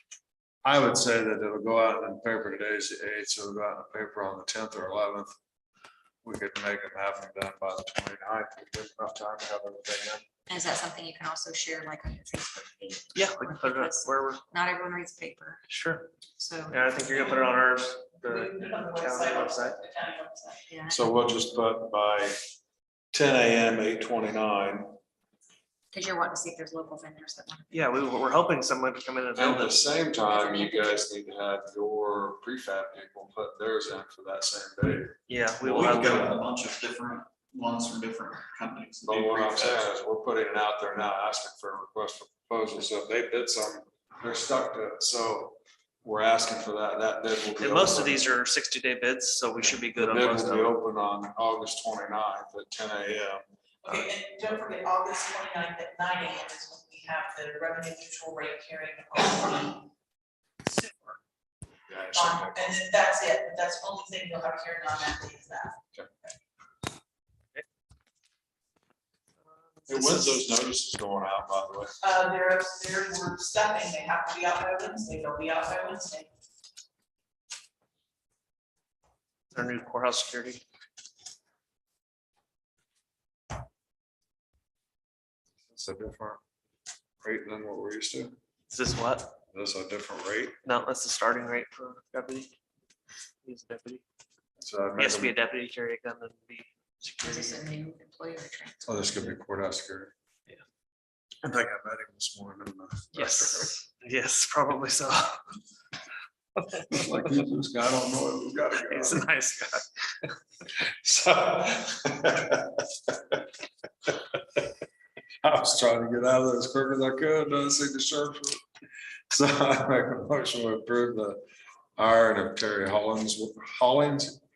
I would say that it'll go out in the paper today's the eighth, so it'll go out in the paper on the tenth or eleventh. We could make them have them done by the 29th. ninth, give enough time to have everything in. Is that something you can also share like on your Facebook page? Yeah, we can put it up Because where we're, Not everyone reads paper, sure. so, Yeah, I think you're gonna put it on ours, We the can put it on the county website, website. The county website. yeah, So we'll just put by ten AM, eight twenty-nine. because you're wanting to see if there's local vendors that want. Yeah, we, we're hoping someone to come in and At build the this. same time, you guys need to have your prefab people put theirs in for that same day. Yeah, we We will have have, got a them. bunch of different ones from different companies. that But do what I'm prefabs. saying is, we're putting it out there now, asking for a request for proposal, so if they bid some, they're stuck to it, so we're asking for that, that bid will be. and most of open. these are sixty day bids, so we should be good The on bid most of will be them. open on August 29th at ten AM. Okay, and don't forget, August 29th at nine AM is when we have the revenue neutral rate hearing on the sewer. Yeah, I should Um, make- And then that's it, but that's the only thing you'll have hearing on that day is that. Hey, When's those notices going out, by the way? Uh, they're, they're, we're stuffing, they have to be out by Wednesday, they'll be out by Wednesday. Our new courthouse security. It's a different rate than what we're used to. Is this what? That's a different rate. No, that's the starting rate for deputy. He's a deputy. So I'd He make has to be them- a deputy, carry a gun and be Is security. this a new employee or a transfer? Oh, this could be courthouse security. Yeah. I think I met him this morning. in the Yes, yes, probably so. restaurant. Like, "Who's this guy, I don't know, we've got to go. He's a nice guy. So. I was trying to get out of there as quick as I could, not see the sheriff. So I make a motion to approve the hiring of Terry Hollins, Hollins,